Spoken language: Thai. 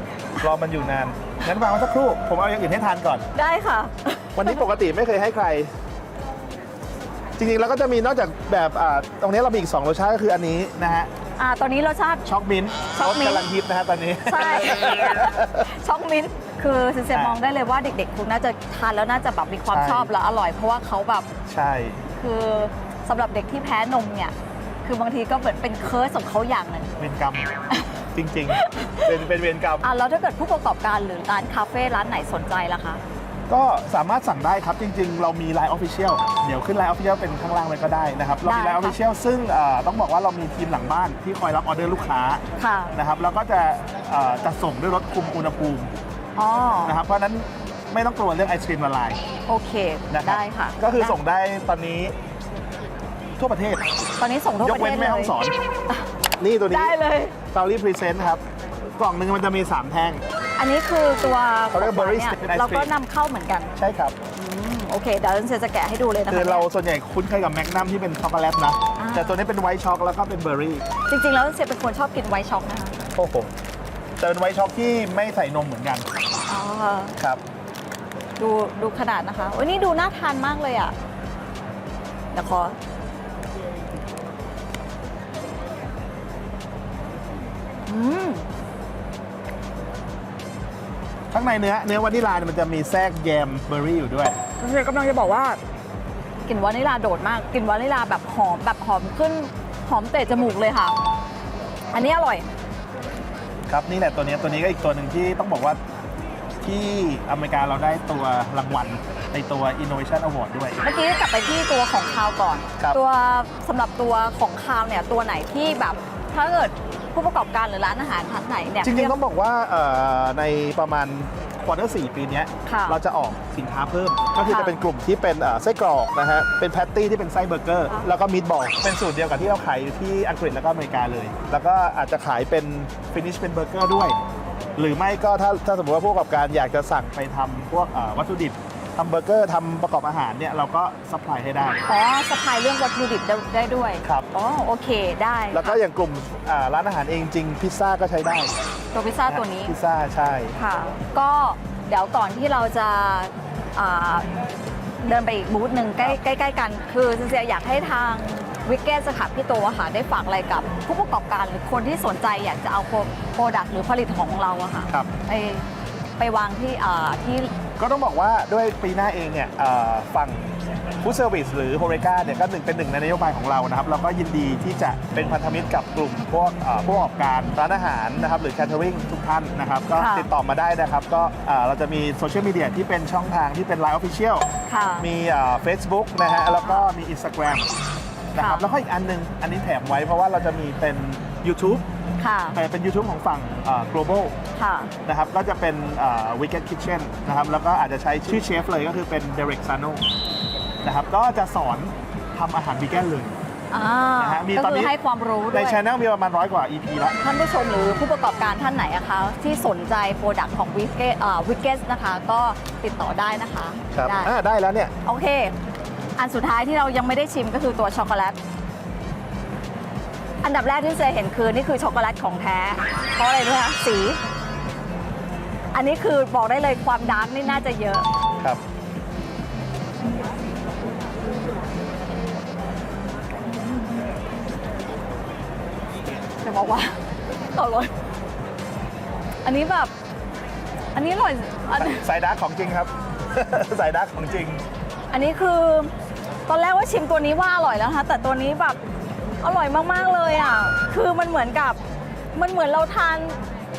รอมันอยู่นานงั้นวางไว้สักครู่ ผมเอาอย่างอื่นให้ทานก่อน ได้ค่ะ วันนี้ปกติไม่เคยให้ใคร จริงๆแล้วก็จะมีนอกจากแบบอ่าตรงนี้เรามีอีก2รสชาติก็คืออันนี้นะฮะอ่าตอนนี้รสชาติ ช็อกมิ้นท์ช็อกมิ้นท์ รสกำลังฮิตนะฮะตอนนี้ ใช่ ช็อกมิ้นท์คือเซนเซียอ่ามองได้เลยว่าเด็กๆคงน่าจะทานแล้วน่าจะแบบมีความใช่ ชอบและอร่อยเพราะว่าเขาแบบ ใช่ คือสำหรับเด็กที่แพ้นมเนี่ย คือบางทีก็เหมือนเป็นเคิร์สของเขาอย่างหนึ่งเวรกรรม จริงๆ เป็นเป็นเวรกรรม อะแล้วถ้าเกิดผู้ประกอบการหรือร้านคาเฟ่ร้านไหนสนใจล่ะคะ ก็สามารถสั่งได้ครับจริง ๆ เรามี Line Official เดี๋ยวขึ้น Line Official เป็นข้างล่างเลยก็ได้นะครับ เรามี ได้ Line ค่ะ Official ซึ่งเอ่อต้องบอกว่าเรามีทีมหลังบ้านที่คอยรับออเดอร์ลูกค้าค่ะนะครับแล้วก็จะเอ่อจัดส่งด้วยรถคุมอุณหภูมิอ๋อนะครับเพราะฉะนั้นไม่ต้องกลัวเรื่องไอศครีมละลายโอเคนะครับได้ค่ะก็คือได้ส่งได้ตอนนี้ทั่วประเทศ ตอนนี้ส่งทั่วยปกระเทเว้นศแม่เลห้อยงสอน นี่ตัวนี้ ได้เลย s t o r y Present ครับ กล่องหนึ่งมันจะมี 3 แท่ง อันนี้คือตัวเขาเรียกของหวาน Berry เนี่ย Stick เป็นไอศกรีมเราก็นำเข้าเหมือนกันใช่ครับ อืมโอเคเดี๋ยวเซนจะแกะให้ดูเลยนะคะคือเราส่วนใหญ่คุ้นเคยกับแมกนัมที่เป็นช็อกโกแลตนะ อ่า แต่ตัวนี้เป็นไวท์ช็อกแล้วก็เป็นเบอร์รี่ จริงๆ แล้วเซนเป็นคนชอบกินไวท์ช็อกนะคะโอ้โหแต่เป็นไวท์ช็อกที่ไม่ใส่นมเหมือนกันอ๋อครับ ดูดูขนาดนะคะโอ้ยนี่ดูน่าทานมากเลยอะเดี๋ยวขออืม ข้างในเนื้อเนื้อวานิลาเนี่ยมันจะมีแทรกแยมเบอร์รี่อยู่ด้วยเซนกำลังจะบอกว่ากลิ่นวานิลาโดดมากกลิ่นวานิลาแบบหอมแบบหอมขึ้นหอมเตะจมูกเลยค่ะ อันนี้อร่อย ครับนี่แหละตัวนี้ตัวนี้ก็อีกตัวหนึ่งที่ต้องบอกว่าที่อเมริกาเราได้ตัวรางวัลในตัว Innovation Award ด้วย เมื่อกี้กลับไปที่ตัวของคาวก่อน ครับ ตัวสำหรับตัวของคาวเนี่ยตัวไหนที่แบบถ้าเกิด ผู้ประกอบการหรือร้านอาหารท่านไหนเนี่ย จริงๆต้องบอกว่าเอ่อในประมาณควอเตอร์สี่ปีเนี้ยค่ะเราจะออกสินค้าเพิ่ม ก็คือค่ะจะเป็นกลุ่มที่เป็นเอ่อไส้กรอกนะฮะเป็นแพตตี้ที่เป็นไส้เบอร์เกอร์ค่ะแล้วก็มีดบอลเป็นสูตรเดียวกับที่เราขายอยู่ที่อังกฤษแล้วก็อเมริกาเลย แล้วก็อาจจะขายเป็นฟินิชเป็นเบอร์เกอร์ด้วย หรือไม่ก็ถ้าถ้าสมมติว่าผู้ประกอบการอยากจะสั่งไปทำพวกเอ่อวัตถุดิบ ทำเบอร์เกอร์ทำประกอบอาหารเนี่ยเราก็ซัพพลายให้ได้ อ๋อสปายเรื่องวัตถุดิบได้ได้ด้วยครับ อ๋อโอเคได้แล้วก็ค่ะอย่างกลุ่มอ่าร้านอาหารเองจริงพิซซ่าก็ใช้ได้ตัวพิซซ่าตัวนี้ พิซซ่าใช่ ค่ะ ก็เดี๋ยวก่อนที่เราจะอ่าเดินไปอีกบูธหนึ่งใกล้ใกล้ใกล้กัน คือจริงๆอยากให้ทางวิกเกสค่ะพี่โตอะค่ะได้ฝากอะไรกับผู้ประกอบการหรือคนที่สนใจอยากจะเอาโปรดักต์หรือผลิตของเราอะค่ะครับไป ไปวางที่อ่าที่ ก็ต้องบอกว่าด้วยปีหน้าเองเนี่ยเอ่อฝั่งฟู้ดเซอร์วิสหรือโฮเรกาเนี่ยก็หนึ่งเป็นหนึ่งในนโยบายของเรานะครับเราก็ยินดีที่จะเป็นพันธมิตรกับกลุ่มพวกเอ่อผู้ประกอบการร้านอาหารนะครับหรือแคทเทอริงทุกท่านนะครับก็ค่ะ ติดต่อมาได้นะครับก็เอ่อเราจะมีโซเชียลมีเดียที่เป็นช่องทางที่เป็น Line Official ค่ะ มีเฟซบุ๊กนะฮะ แล้วก็มี Instagram นะครับ ค่ะแล้วก็อีกอันหนึง อันนี้แถมไว้เพราะว่าเราจะมีเป็น YouTube ค่ะแต่เป็น YouTube ของฝั่งเอ่อ global ค่ะ นะครับก็จะเป็นเอ่อ Wicked Kitchen นะครับแล้วก็อาจจะใช้ชื่อเชฟเลยก็คือเป็น Derek Sano นะครับก็จะสอนทำอาหารวีแกนเลย อ่านะฮะมีก็ตอนคืนี้ อให้ความรู้ด้ในวยช anel มีประมาณร้อยกว่า EP แล้ว ท่านผู้ชมหรือผู้ประกอบการท่านไหนอะคะ ที่สนใจโปรดักต์ของวิกเกตวิกเกสนะคะ ก็ติดต่อได้นะคะ ครับได้ อ่าได้แล้วเนี่ย โอเค อันสุดท้ายที่เรายังไม่ได้ชิมก็คือตัวช็อกโกแลต อันดับแรกที่เจเห็นคือนี่คือช็อกโกแลตของแท้ เพราะอะไรรู้ไหมคะสี อันนี้คือบอกได้เลยความดาร์กนี่น่าจะเยอะ ครับ จะบอกว่าอร่อยอันนี้แบบ อันนี้อร่อยอัน สายดาร์กของจริงครับ สายดาร์กของจริง อันนี้คือตอนแรกว่าชิมตัวนี้ว่าอร่อยแล้วนะคะแต่ตัวนี้แบบ อร่อยมาก ๆ เลยอะ คือมันเหมือนกับ มันเหมือนเราทาน